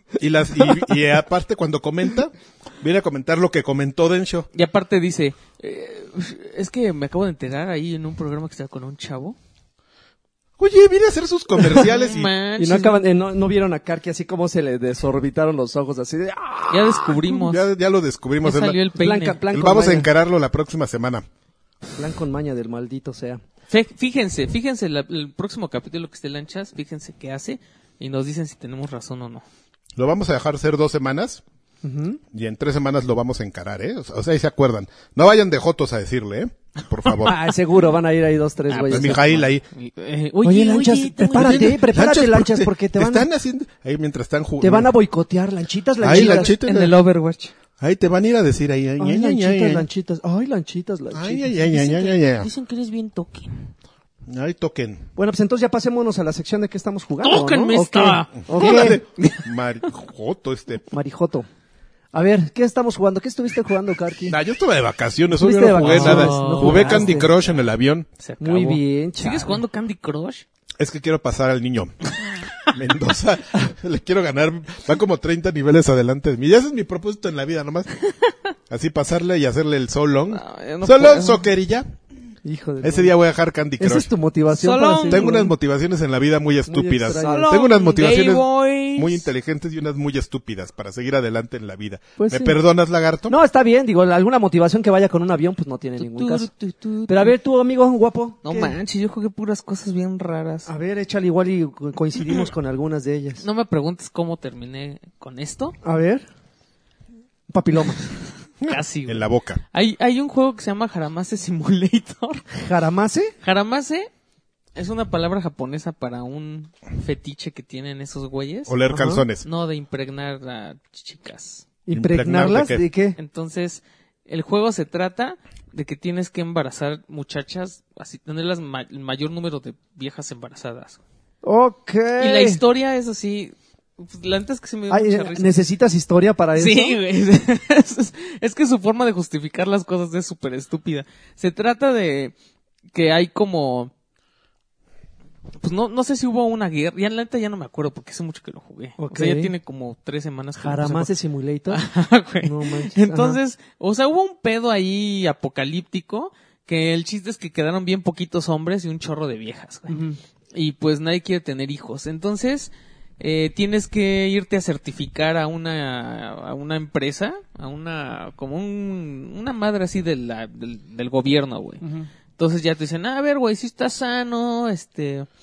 y, las, y, y aparte, cuando comenta, viene a comentar lo que comentó Densho. Y aparte dice, eh, es que me acabo de enterar ahí en un programa que estaba con un chavo. Oye, viene a hacer sus comerciales y... No Y manches, no, acaban, eh, no, no vieron a Karki así como se le desorbitaron los ojos, así de. ¡ah! Ya descubrimos. Ya, Ya, ya lo descubrimos. Es la- salió el peine. Blanca, plan el- con vamos a maña. encararlo la próxima semana. Plan con maña del maldito sea. Fe- Fíjense, fíjense la- el próximo capítulo que esté Lanchas, fíjense qué hace y nos dicen si tenemos razón o no. Lo vamos a dejar ser dos semanas Ujú. y en tres semanas lo vamos a encarar, ¿eh? O sea, o sea, ahí se acuerdan. No vayan de jotos a decirle, ¿eh? Por favor. Ah, seguro, van a ir ahí dos, tres Ah, güeyes. pues, Mijail ahí. Eh, Oye, Lanchas, tengo- prepárate. prepárate, Lanchas, porque te van a- están haciendo... Ahí mientras están jugando. Te van a boicotear, lanchitas, Ahí, lanchitas. lanchitas, En el Overwatch. Ahí te van a ir a decir ahí. Ay, Ay, ay, ay, lanchitas, ay, ay. lanchitas. Ay, lanchitas, lanchitas. Ay, ay, ay, ay, ay, ay, ay. Dicen que eres bien token. Ay, toquen. Bueno, pues entonces ya pasémonos a la sección de qué estamos jugando. ¿no? Tóquenme ¿O esta. qué? ¿O qué? Órale. Mar- Joto este. Marijoto. A ver, ¿qué estamos jugando? ¿Qué estuviste jugando, Karki? Nah, yo estuve de vacaciones, hoy yo Estuviste no de jugué vacaciones, nada. no jugué jugaste. Candy Crush en el avión. Se acabó. Muy bien, chale. ¿Sigues jugando Candy Crush? Es que quiero pasar al niño. Mendoza, le quiero ganar. Va como 30 niveles adelante de mí. Ya ese es mi propósito en la vida, nomás. Así pasarle y hacerle el so long. No, Ah, yo no so long, puedo. soccer y ya. Hijo de Ese día voy a dejar Candy Esa Crush. es tu motivación Solo para un- seguir Tengo unas jugando? motivaciones en la vida muy estúpidas. extrañas. Tengo unas Gay motivaciones Boys. muy inteligentes y unas muy estúpidas para seguir adelante en la vida. Pues ¿Me sí. perdonas, lagarto? No, está bien, digo, alguna motivación que vaya con un avión, pues no tiene ningún Tu, caso. tu, tu, tu. Pero a ver, tú, amigo guapo. No ¿qué? manches, yo jugué puras cosas bien raras. A ver, échale igual y co- coincidimos con algunas de ellas. No me preguntes cómo terminé con esto. A ver. Papiloma. Casi. güey. En la boca. Hay, hay un juego que se llama Haramase Simulator. Jaramase. Haramase es una palabra japonesa para un fetiche que tienen esos güeyes. Oler Ajá. calzones. No, de impregnar a chicas. Impregnarlas. ¿Impregnar de ¿De qué? Entonces, el juego se trata de que tienes que embarazar muchachas, así tenerlas ma- el mayor número de viejas embarazadas. Ok. Y la historia es así, Pues, la neta es que sí me dio Ay, mucha eh, risa. ¿Necesitas historia para eso? Sí, güey. Es, es que su forma de justificar las cosas es súper estúpida. Se trata de que hay como... Pues no, no sé si hubo una guerra. Ya la neta ya no me acuerdo porque hace mucho que lo jugué. Ok. O sea, ya tiene como tres semanas que lo puse a Jaramase Simulator. Ajá, güey. No manches, Entonces, o sea, hubo un pedo ahí apocalíptico que el chiste es que quedaron bien poquitos hombres y un chorro de viejas, güey. Ujú. Y pues nadie quiere tener hijos. Entonces, eh, tienes que irte a certificar a una, a una empresa, a una, como un, una madre así de la- del, del gobierno, güey. Entonces ya te dicen, a ver, güey, si estás sano, este,